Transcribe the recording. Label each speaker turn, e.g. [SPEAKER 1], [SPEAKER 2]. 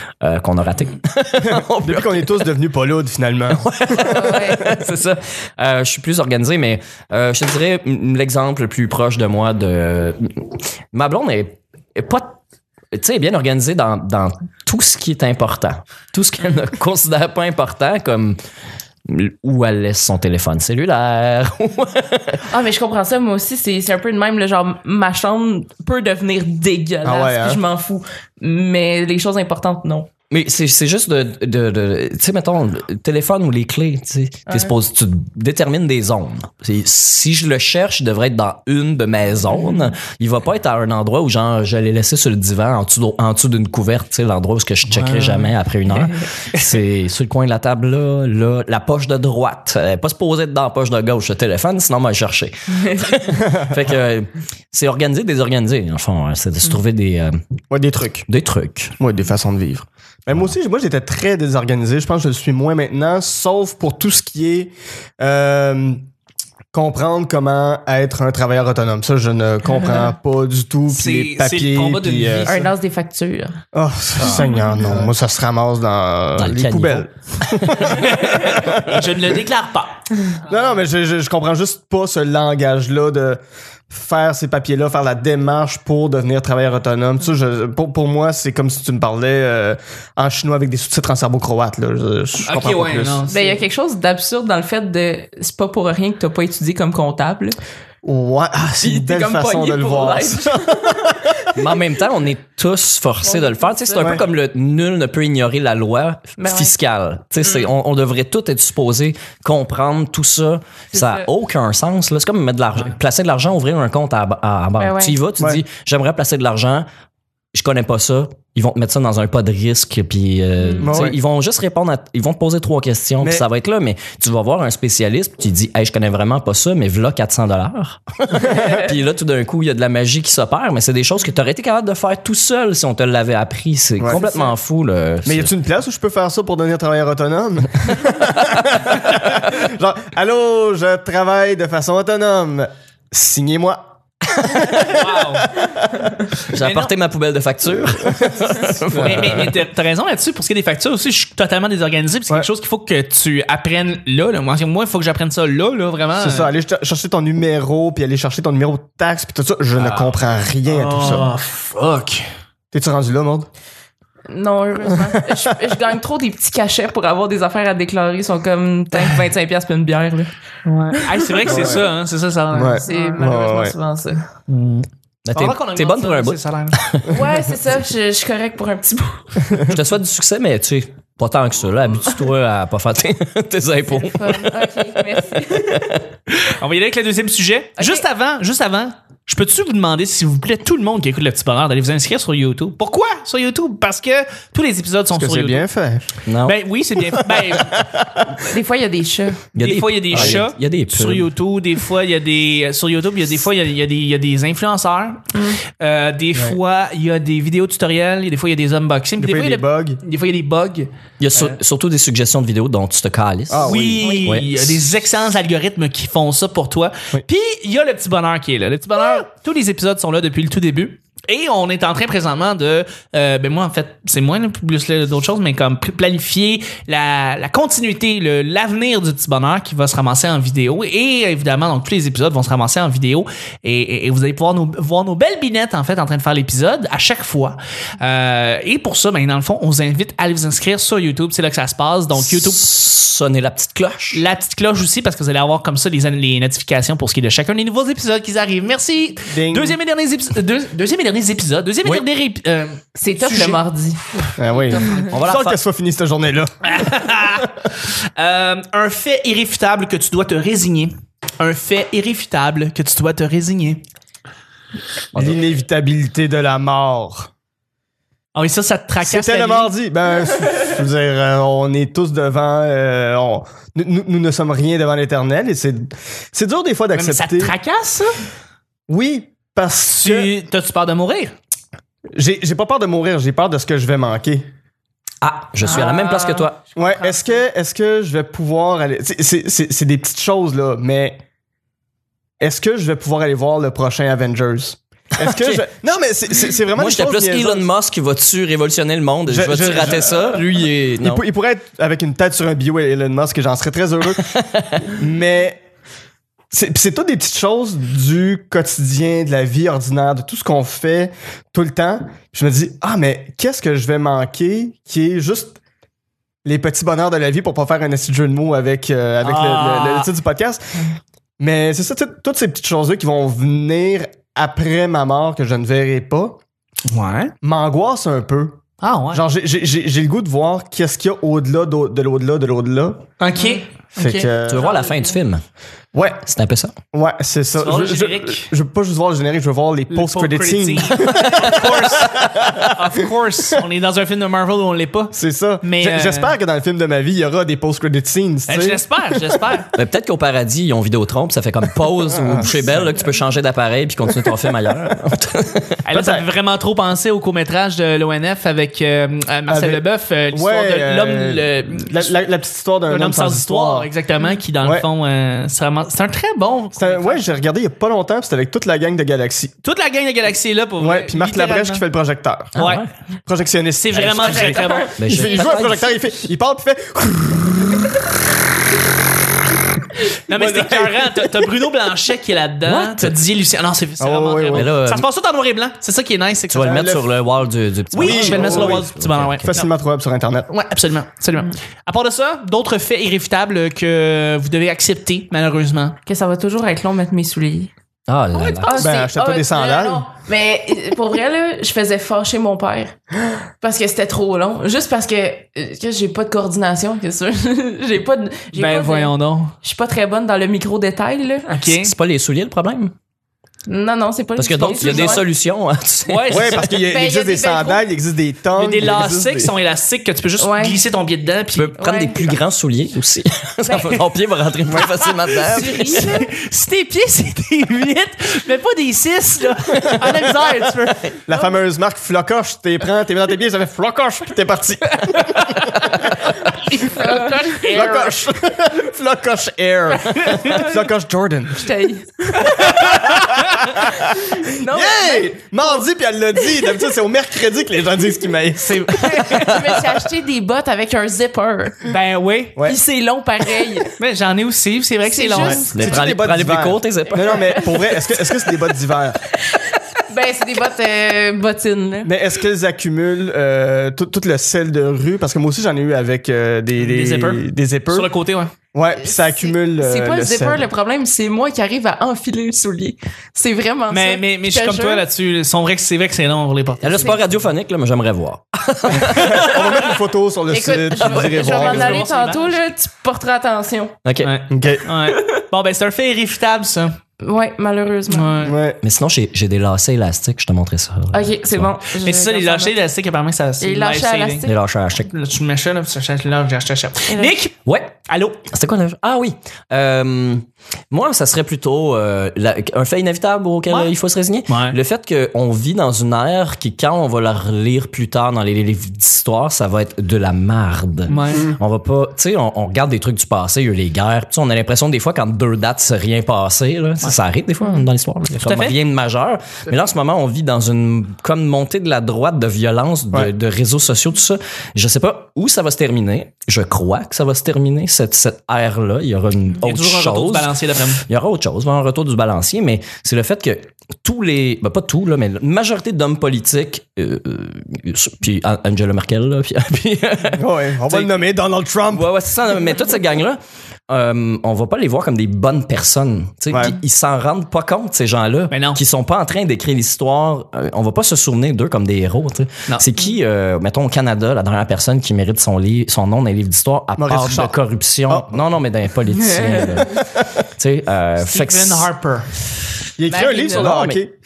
[SPEAKER 1] euh, qu'on a raté. On peut
[SPEAKER 2] Depuis qu'on est tous devenus pas lourds, finalement.
[SPEAKER 3] Ah, Ouais.
[SPEAKER 1] c'est ça. Euh, je suis plus organisé, mais euh, je te dirais mm, l'exemple le plus proche de moi de. Ma blonde est, est pas. tu sais, bien organisée dans, dans tout ce qui est important. Tout ce qu'elle ne considère pas important, comme où elle laisse son téléphone cellulaire.
[SPEAKER 3] Ah, mais je comprends ça, moi aussi, c'est c'est un peu de même, le genre, ma chambre peut devenir dégueulasse,
[SPEAKER 2] Ah ouais, hein?
[SPEAKER 3] puis je m'en fous. Mais les choses importantes, non.
[SPEAKER 1] Mais c'est c'est juste de... de, de- tu sais, mettons, le téléphone ou les clés, tu sais. T'es
[SPEAKER 3] Ouais.
[SPEAKER 1] supposé- tu détermines des zones. C'est- Si je le cherche, il devrait être dans une de mes zones. Il va pas être à un endroit où, genre, je l'ai laissé sur le divan, en dessous d'au- en dessous d'une couverte, tu sais, l'endroit où ce que je checkerai jamais après une heure. c'est sur le coin de la table, là, là, la poche de droite. Elle est pas supposée être dans la poche de gauche, le téléphone, sinon, on va le chercher. fait que euh, c'est organisé, désorganisé, en fond. hein. C'est de se trouver des, euh,
[SPEAKER 2] Ouais, des trucs.
[SPEAKER 1] des trucs.
[SPEAKER 2] Ouais, des façons de vivre. Mais moi aussi, moi j'étais très désorganisé. Je pense que je le suis moins maintenant, sauf pour tout ce qui est euh, comprendre comment être un travailleur autonome. Ça, je ne comprends pas du tout. Puis
[SPEAKER 4] C'est-
[SPEAKER 2] les
[SPEAKER 4] c'est le
[SPEAKER 2] papiers,
[SPEAKER 4] combat d'une
[SPEAKER 2] puis,
[SPEAKER 4] vie, Ah.
[SPEAKER 2] euh,
[SPEAKER 4] ça.
[SPEAKER 3] Un as des factures.
[SPEAKER 2] Oh, Seigneur, non. Moi, ça se ramasse dans,
[SPEAKER 1] Dans le
[SPEAKER 2] les
[SPEAKER 1] caniveau.
[SPEAKER 2] poubelles.
[SPEAKER 4] Je ne le déclare pas.
[SPEAKER 2] Non, non, mais je, je, je comprends juste pas ce langage-là de faire ces papiers-là, faire la démarche pour devenir travailleur autonome. Tu sais, je- pour, pour moi, c'est comme si tu me parlais euh, en chinois avec des sous-titres en cerveau croate. Là. Je, je comprends pas plus.
[SPEAKER 3] Ben, il y a quelque chose d'absurde dans le fait de c'est pas pour rien que t'as pas étudié comme comptable.
[SPEAKER 2] Ouais, ah, c'est
[SPEAKER 3] Puis
[SPEAKER 2] une
[SPEAKER 3] t'es
[SPEAKER 2] belle
[SPEAKER 3] comme
[SPEAKER 2] façon
[SPEAKER 3] pogné
[SPEAKER 2] de le
[SPEAKER 3] pour
[SPEAKER 2] voir.
[SPEAKER 3] l'être.
[SPEAKER 2] ça.
[SPEAKER 1] Mais en même temps, on est tous forcés
[SPEAKER 3] On
[SPEAKER 1] de le
[SPEAKER 3] est
[SPEAKER 1] faire.
[SPEAKER 3] tous
[SPEAKER 1] Tu sais, C'est un
[SPEAKER 2] ouais.
[SPEAKER 1] peu comme le nul ne peut ignorer la loi
[SPEAKER 3] Ben ouais. Mm.
[SPEAKER 1] fiscale. Tu sais, c'est- On, on devrait tout être supposé comprendre tout ça.
[SPEAKER 3] C'est
[SPEAKER 1] Ça
[SPEAKER 3] ça.
[SPEAKER 1] n'a aucun sens. là. C'est comme mettre de l'argent, placer de l'argent, ouvrir un compte à, à, à banque.
[SPEAKER 3] Ben ouais.
[SPEAKER 1] Tu y vas, tu
[SPEAKER 2] Ouais.
[SPEAKER 1] dis j'aimerais placer de l'argent, je connais pas ça. Ils vont te mettre ça dans un pas de risque, puis euh,
[SPEAKER 2] Mm.
[SPEAKER 1] tu sais,
[SPEAKER 2] Ouais.
[SPEAKER 1] ils vont juste répondre à. Ils vont te poser trois questions,
[SPEAKER 2] Mais-
[SPEAKER 1] puis ça va être là. Mais tu vas voir un spécialiste, puis tu dis, hey, je connais vraiment pas ça, mais v'là 400 dollars. Puis là, tout d'un coup, il y a de la magie qui s'opère, mais c'est des choses que tu aurais été capable de faire tout seul si on te l'avait appris. C'est
[SPEAKER 2] Ouais.
[SPEAKER 1] complètement fou. Là.
[SPEAKER 2] Mais y
[SPEAKER 1] C'est-
[SPEAKER 2] a-tu une place où je peux faire ça pour devenir travailleur autonome? Genre, allô, je travaille de façon autonome. Signez-moi.
[SPEAKER 1] J'ai apporté ma poubelle de facture.
[SPEAKER 4] Mais, mais, mais t'as- t'as raison là-dessus. Pour ce qui est des factures aussi, je suis totalement désorganisé. puis C'est
[SPEAKER 2] Ouais.
[SPEAKER 4] quelque chose qu'il faut que tu apprennes là. là. Moi, il faut que j'apprenne ça là, là, vraiment.
[SPEAKER 2] C'est ça, aller ch- chercher ton numéro, puis aller chercher ton numéro de taxe, puis tout ça. Je ne
[SPEAKER 3] Ah.
[SPEAKER 2] comprends rien à tout ça.
[SPEAKER 4] Oh, fuck.
[SPEAKER 2] T'es-tu rendu là, Maud?
[SPEAKER 3] Non, heureusement. je, je gagne trop des petits cachets pour avoir des affaires à déclarer. Ils sont comme tant que 25$ piastres pour une bière. Là.
[SPEAKER 4] Hey, c'est vrai que c'est ça, hein. C'est ça, ça.
[SPEAKER 2] Ouais.
[SPEAKER 3] C'est malheureusement
[SPEAKER 2] ouais.
[SPEAKER 3] souvent ça.
[SPEAKER 1] Mais
[SPEAKER 4] Faudra qu'on
[SPEAKER 1] T'es t'es
[SPEAKER 4] augmente ça,
[SPEAKER 1] bonne pour un
[SPEAKER 4] là,
[SPEAKER 1] bout.
[SPEAKER 4] ces salaires.
[SPEAKER 3] Ouais, c'est ça. Je, je suis correct pour un petit bout.
[SPEAKER 1] Je te souhaite du succès, mais tu sais, pas tant que ça. là. Habitue-toi à pas faire tes, tes impôts.
[SPEAKER 3] Fun. Ok, merci.
[SPEAKER 4] On va y aller avec le deuxième sujet. Juste avant, juste avant, je peux-tu vous demander, s'il vous plaît, tout le monde qui écoute le petit bonheur, d'aller vous inscrire sur YouTube? Pourquoi sur YouTube? Parce que tous les épisodes sont
[SPEAKER 2] Est-ce que
[SPEAKER 4] sur
[SPEAKER 2] c'est
[SPEAKER 4] YouTube.
[SPEAKER 2] bien fait?
[SPEAKER 1] Non.
[SPEAKER 4] Ben oui, c'est bien. Ben,
[SPEAKER 3] Des fois, il y a des chats.
[SPEAKER 4] des, fois, il y a des
[SPEAKER 1] Ah,
[SPEAKER 4] chats
[SPEAKER 1] Il y a des pubs.
[SPEAKER 4] sur YouTube. Des fois, il y a des. euh, Sur YouTube, il y a des fois, il y a, il y a des, il y a des influenceurs. Euh, des fois, il y a des vidéos tutoriels. Il y a Des fois, il y a des unboxings.
[SPEAKER 2] Des
[SPEAKER 4] puis
[SPEAKER 2] fois, il y a des bugs.
[SPEAKER 4] Des fois, il y a des bugs.
[SPEAKER 1] Il y a sur- surtout des suggestions de vidéos dont tu te calisses.
[SPEAKER 2] Ah
[SPEAKER 4] oui,
[SPEAKER 1] oui.
[SPEAKER 4] il y a des excellents algorithmes qui font ça pour toi. Puis, il y a le petit bonheur qui est là. Le petit bonheur, tous les épisodes sont là depuis le tout début. Et on est en train présentement de, euh, ben moi en fait, c'est moins là, plus là, d'autres choses, mais comme pl- planifier la, la continuité, le- l'avenir du petit bonheur qui va se ramasser en vidéo. Et évidemment, donc tous les épisodes vont se ramasser en vidéo. Et, et- et vous allez pouvoir nous, voir nos belles binettes en fait en train de faire l'épisode à chaque fois. Euh, et pour ça, ben dans le fond, on vous invite à aller vous inscrire sur YouTube. C'est là que ça se passe. Donc YouTube
[SPEAKER 1] Sonner la petite cloche.
[SPEAKER 4] la petite cloche aussi parce que vous allez avoir comme ça les, les notifications pour ce qui est de chacun des nouveaux épisodes qui arrivent. Merci.
[SPEAKER 2] Ding.
[SPEAKER 4] Deuxième et dernier épisode. deuxième et dernier épisode. Deuxième
[SPEAKER 1] Oui.
[SPEAKER 4] et dernier épi- euh,
[SPEAKER 3] C'est top
[SPEAKER 4] Sujet.
[SPEAKER 3] le mardi.
[SPEAKER 2] Ah oui.
[SPEAKER 1] On
[SPEAKER 2] On
[SPEAKER 1] va
[SPEAKER 2] va
[SPEAKER 1] la refaire.
[SPEAKER 2] qu'elle soit finie cette journée-là.
[SPEAKER 4] euh, un fait irréfutable que tu dois te résigner. Un fait irréfutable que tu dois te résigner.
[SPEAKER 2] L'inévitabilité de la mort.
[SPEAKER 4] Ah oui, ça, ça te tracasse.
[SPEAKER 2] C'était
[SPEAKER 4] la
[SPEAKER 2] le
[SPEAKER 4] vie.
[SPEAKER 2] mardi. Ben, je veux dire, euh, on est tous devant. euh, on- nous, nous- nous ne sommes rien devant l'éternel et c'est c'est dur des fois
[SPEAKER 4] Ouais, Mais ça te
[SPEAKER 2] d'accepter.
[SPEAKER 4] tracasse, ça?
[SPEAKER 2] Oui, parce que
[SPEAKER 4] Tu, t'as-tu peur de mourir?
[SPEAKER 2] j'ai j'ai pas peur de mourir, j'ai peur de ce que je vais manquer.
[SPEAKER 1] Ah, je suis à la même place que
[SPEAKER 3] Ah.
[SPEAKER 1] toi.
[SPEAKER 2] Ouais, est-ce que est-ce que je vais pouvoir aller c'est- c'est- C'est c'est des petites choses là, mais est-ce que je vais pouvoir aller voir le prochain Avengers Est-ce que
[SPEAKER 1] Ok.
[SPEAKER 2] je Non, mais c'est- c'est c'est vraiment
[SPEAKER 1] Moi,
[SPEAKER 2] des
[SPEAKER 1] j'étais
[SPEAKER 2] choses
[SPEAKER 1] plus
[SPEAKER 2] niaiseuses.
[SPEAKER 1] Elon Musk qui va-tu révolutionner le monde? Je,
[SPEAKER 2] Je-
[SPEAKER 1] vais-tu
[SPEAKER 2] je-
[SPEAKER 1] rater
[SPEAKER 2] je-
[SPEAKER 1] ça? Lui, il est.
[SPEAKER 2] Il,
[SPEAKER 1] non.
[SPEAKER 2] pour- il pourrait être avec une tête sur un bio Elon Musk et j'en serais très heureux. mais C'est pis c'est toutes des petites choses du quotidien, de la vie ordinaire, de tout ce qu'on fait tout le temps. Puis je me dis, ah, mais qu'est-ce que je vais manquer qui est juste les petits bonheurs de la vie pour pas faire un esti de jeu de mots avec, euh, avec le-
[SPEAKER 4] Ah.
[SPEAKER 2] le, le titre du podcast. Mais c'est ça, tu sais, toutes ces petites choses-là qui vont venir après ma mort que je ne verrai pas,
[SPEAKER 4] Ouais.
[SPEAKER 2] m'angoissent un peu.
[SPEAKER 4] Ah ouais.
[SPEAKER 2] Genre, j'ai- j'ai j'ai- j'ai le goût de voir qu'est-ce qu'il y a au-delà d'au- de l'au-delà de l'au-delà.
[SPEAKER 4] OK.
[SPEAKER 2] Fait
[SPEAKER 3] Ok.
[SPEAKER 2] que-
[SPEAKER 1] Tu veux voir la fin du film?
[SPEAKER 2] Ouais,
[SPEAKER 1] C'est un peu ça.
[SPEAKER 2] ouais, c'est ça.
[SPEAKER 4] Tu veux voir le
[SPEAKER 2] Je- je,
[SPEAKER 4] générique?
[SPEAKER 2] je veux pas juste voir le générique, je veux voir les post-credit scenes.
[SPEAKER 4] of course. Of course. On est dans un film de Marvel où on l'est pas.
[SPEAKER 2] C'est ça.
[SPEAKER 4] Mais,
[SPEAKER 2] J'ai-
[SPEAKER 4] euh,
[SPEAKER 2] J'espère que dans le film de ma vie, il y aura des post-credit scenes. tu
[SPEAKER 4] Eh,
[SPEAKER 2] sais.
[SPEAKER 4] J'espère, j'espère.
[SPEAKER 1] Mais Ben, peut-être qu'au paradis, ils ont Vidéotron, puis ça fait comme pause
[SPEAKER 4] Ah,
[SPEAKER 1] ou chez Belle, là, que tu peux changer d'appareil puis continuer ton film ailleurs. Ben,
[SPEAKER 4] Eh, Là, ça fait vraiment trop penser au court-métrage de l'ONF avec euh, euh, Marcel
[SPEAKER 2] Avec-
[SPEAKER 4] Leboeuf, euh, l'histoire
[SPEAKER 2] Ouais,
[SPEAKER 4] de
[SPEAKER 2] euh,
[SPEAKER 4] l'homme... le-
[SPEAKER 2] la, la- la petite histoire d'un
[SPEAKER 4] Un homme sans histoire, exactement, qui dans le
[SPEAKER 2] Ouais.
[SPEAKER 4] fond, euh, c'est vraiment- c'est un très bon.
[SPEAKER 2] C'est un- ouais, j'ai regardé il y a pas longtemps, puis c'était avec toute la gang de Galaxy.
[SPEAKER 4] Toute la gang de Galaxy est là pour.
[SPEAKER 2] Ouais, puis Marc Labrèche qui fait le projecteur.
[SPEAKER 4] Ouais,
[SPEAKER 1] Ah ouais?
[SPEAKER 2] Projectionniste.
[SPEAKER 4] c'est vraiment très très bon.
[SPEAKER 1] Ben,
[SPEAKER 2] Il,
[SPEAKER 1] je-
[SPEAKER 2] fait- il joue un
[SPEAKER 1] peut-être-
[SPEAKER 2] projecteur, il fait, il parle, puis il fait.
[SPEAKER 4] Non mais c'est écœurant. T'as- T'as Bruno Blanchet qui est là-dedans.
[SPEAKER 1] What?
[SPEAKER 4] T'as Didier Lucien. Ah Non, c'est c'est
[SPEAKER 2] Ah ouais,
[SPEAKER 4] vraiment
[SPEAKER 2] ouais,
[SPEAKER 4] très
[SPEAKER 2] ouais.
[SPEAKER 4] bon.
[SPEAKER 1] Mais là, euh,
[SPEAKER 4] Ça se passe tout en noir et blanc. C'est ça qui est nice. c'est que
[SPEAKER 1] Tu vas
[SPEAKER 4] ça-
[SPEAKER 1] le mettre
[SPEAKER 2] le-
[SPEAKER 1] sur le wall du, du petit
[SPEAKER 4] Oui,
[SPEAKER 1] bonheur.
[SPEAKER 4] je vais le mettre sur le wall du petit bonheur. ouais.
[SPEAKER 2] Facilement trouvable sur Internet.
[SPEAKER 4] Ouais, absolument,
[SPEAKER 1] Mm.
[SPEAKER 4] absolument. À part de ça, d'autres faits irréfutables que vous devez accepter, malheureusement.
[SPEAKER 3] Que ça va toujours être long de mettre mes souliers.
[SPEAKER 1] Ah là là.
[SPEAKER 3] Ah, c'est-
[SPEAKER 2] achète-toi
[SPEAKER 3] ah,
[SPEAKER 2] des sandales.
[SPEAKER 3] non, non. Mais euh, pour vrai, là, je faisais fâcher mon père. Parce que c'était trop long. Juste parce que, euh, que j'ai pas de coordination, que ça. j'ai pas de. j'ai pas Ah,
[SPEAKER 4] Ben
[SPEAKER 3] de-
[SPEAKER 4] voyons donc.
[SPEAKER 3] Je suis pas très bonne dans le micro-détail, là.
[SPEAKER 4] Ok.
[SPEAKER 1] C'est c'est pas les souliers le problème?
[SPEAKER 3] Non, non, c'est pas
[SPEAKER 1] Parce que
[SPEAKER 3] le
[SPEAKER 1] donc, il y a des solutions. hein, tu sais.
[SPEAKER 4] Ouais,
[SPEAKER 2] Ouais,
[SPEAKER 4] c'est ça.
[SPEAKER 2] parce qu'il y a- il
[SPEAKER 3] Ben, il y a
[SPEAKER 2] existe
[SPEAKER 3] des
[SPEAKER 2] des
[SPEAKER 3] velcro.
[SPEAKER 2] sandales, il existe des
[SPEAKER 4] Il y
[SPEAKER 2] tongs.
[SPEAKER 4] a des lacets
[SPEAKER 2] existe
[SPEAKER 4] qui sont élastiques que tu peux juste
[SPEAKER 3] Ouais.
[SPEAKER 4] glisser ton pied dedans. Puis
[SPEAKER 1] Tu peux prendre
[SPEAKER 3] Ouais.
[SPEAKER 1] des plus grands souliers aussi. ça
[SPEAKER 4] Ben.
[SPEAKER 1] va, ton pied va rentrer plus facilement dedans.
[SPEAKER 4] si tes pieds, c'est des 8, mais pas des 6, là. En la misère, tu peux.
[SPEAKER 2] La fameuse marque Flocoche, t'es prends, t'es mis dans tes pieds, ça fait Flocoche, puis t'es parti.
[SPEAKER 3] Euh,
[SPEAKER 2] Flocoche. Flocoche Air. Flocoche Jordan.
[SPEAKER 3] non,
[SPEAKER 2] Hey! Mardi, puis elle l'a dit. D'habitude, c'est au mercredi que les gens disent qu'ils m'aiment.
[SPEAKER 4] C'est...
[SPEAKER 3] mais j'ai acheté des bottes avec un zipper.
[SPEAKER 4] Ben oui.
[SPEAKER 2] Ouais.
[SPEAKER 3] Puis c'est long pareil.
[SPEAKER 4] Mais j'en ai aussi, c'est vrai que c'est,
[SPEAKER 3] C'est
[SPEAKER 4] long.
[SPEAKER 3] juste-
[SPEAKER 1] Mais
[SPEAKER 2] C'est-tu
[SPEAKER 1] prends
[SPEAKER 2] des
[SPEAKER 1] les,
[SPEAKER 2] bottes
[SPEAKER 1] prends les plus
[SPEAKER 2] d'hiver?
[SPEAKER 1] courts, t'es pas.
[SPEAKER 2] Non, non, mais pour vrai, est-ce que est-ce que c'est des bottes d'hiver?
[SPEAKER 3] ben, c'est des bottes euh, bottines, là.
[SPEAKER 2] Mais est-ce qu'elles accumulent euh, tout, tout le sel de rue? Parce que moi aussi, j'en ai eu avec euh, des,
[SPEAKER 4] Des zippers.
[SPEAKER 2] Des zippers.
[SPEAKER 4] Sur le côté, ouais.
[SPEAKER 2] Ouais, puis ça accumule.
[SPEAKER 3] C'est
[SPEAKER 2] euh,
[SPEAKER 3] pas le zipper
[SPEAKER 2] sel.
[SPEAKER 3] le problème, c'est moi qui arrive à enfiler le soulier. C'est vraiment
[SPEAKER 4] Mais,
[SPEAKER 3] ça.
[SPEAKER 4] mais, mais je
[SPEAKER 3] te
[SPEAKER 4] suis comme toi
[SPEAKER 3] jure.
[SPEAKER 4] là-dessus. Sont vrai que c'est vrai que c'est long pour les porter.
[SPEAKER 1] Là, c'est pas radiophonique, là, mais j'aimerais voir.
[SPEAKER 2] On va mettre une photo sur le
[SPEAKER 3] Écoute,
[SPEAKER 2] site.
[SPEAKER 3] je
[SPEAKER 2] vous irez
[SPEAKER 3] vais je vais
[SPEAKER 2] voir.
[SPEAKER 3] m'en aller
[SPEAKER 4] Je vais voir
[SPEAKER 3] tantôt, là, tu porteras attention.
[SPEAKER 1] OK.
[SPEAKER 4] Ouais.
[SPEAKER 2] OK.
[SPEAKER 4] Ouais. Bon, ben, c'est un fait irréfutable, ça.
[SPEAKER 3] Ouais, malheureusement.
[SPEAKER 4] Ouais.
[SPEAKER 2] Ouais.
[SPEAKER 1] Mais sinon, j'ai j'ai des lacets élastiques, je te montrais ça.
[SPEAKER 4] Ah,
[SPEAKER 1] là.
[SPEAKER 3] Ok, c'est bon. je-
[SPEAKER 4] Mais c'est ça, les
[SPEAKER 3] je vais
[SPEAKER 4] lâchers élastiques, apparemment, ça. c'est
[SPEAKER 3] Les lâchers
[SPEAKER 4] life-saving.
[SPEAKER 3] élastiques.
[SPEAKER 1] Des lâchers élastiques.
[SPEAKER 4] Là, tu me mets ça, là, puis ça, ça, là, j'achète ça.
[SPEAKER 3] Et là-
[SPEAKER 4] Nick!
[SPEAKER 1] Ouais.
[SPEAKER 4] Allô?
[SPEAKER 1] C'était quoi la... Ah oui. Euh, moi, ça serait plutôt euh, la- un fait inévitable auquel euh,
[SPEAKER 4] Ouais.
[SPEAKER 1] il faut se résigner.
[SPEAKER 4] Ouais.
[SPEAKER 1] Le fait qu'on vit dans une ère qui, quand on va la relire plus tard dans les livres d'histoire, ça va être de la marde.
[SPEAKER 4] Ouais.
[SPEAKER 1] On va pas, tu sais, on, on regarde des trucs du passé, il y a eu les guerres, puis tu sais, on a l'impression des fois quand deux dates c'est rien passé, là, ça, ça arrive des fois hein, dans l'histoire, là. Il y a comme
[SPEAKER 4] fait.
[SPEAKER 1] rien de majeur. Mais là en ce moment, on vit dans une comme montée de la droite de violence, de,
[SPEAKER 2] Ouais.
[SPEAKER 1] de réseaux sociaux, tout ça. Je sais pas où ça va se terminer. Je crois que ça va se terminer cette cette ère là. Il y aura une
[SPEAKER 4] Il y a
[SPEAKER 1] autre
[SPEAKER 4] toujours un retour
[SPEAKER 1] chose.
[SPEAKER 4] du balancier d'après-midi.
[SPEAKER 1] Il y aura autre chose, il va y avoir un retour du balancier, mais c'est le fait que tous les, ben pas tous, là, mais la majorité d'hommes politiques, euh, euh, puis Angela Merkel, là, puis- puis
[SPEAKER 2] Ouais, on va le nommer Donald Trump.
[SPEAKER 1] Ouais, ouais, c'est ça. Mais toute cette gang-là, euh, on va pas les voir comme des bonnes personnes. tu sais.
[SPEAKER 2] Ouais.
[SPEAKER 1] Puis Ils s'en rendent pas compte, ces gens-là,
[SPEAKER 4] Mais non.
[SPEAKER 1] qui sont pas en train d'écrire l'histoire. Euh, on va pas se souvenir d'eux comme des héros. tu sais.
[SPEAKER 4] Non.
[SPEAKER 1] C'est qui, euh, mettons, au Canada, la dernière personne qui mérite son, li- son nom dans les livres d'histoire, à
[SPEAKER 2] Maurice
[SPEAKER 1] part
[SPEAKER 2] Richard.
[SPEAKER 1] de corruption?
[SPEAKER 2] Ah.
[SPEAKER 1] Non, non, mais d'un politicien. là. Tu sais, euh, fait que
[SPEAKER 4] Stephen
[SPEAKER 1] c'est-
[SPEAKER 4] Harper.
[SPEAKER 2] Il a
[SPEAKER 4] Ben,
[SPEAKER 2] écrit un livre sur le
[SPEAKER 1] Non,
[SPEAKER 2] hockey.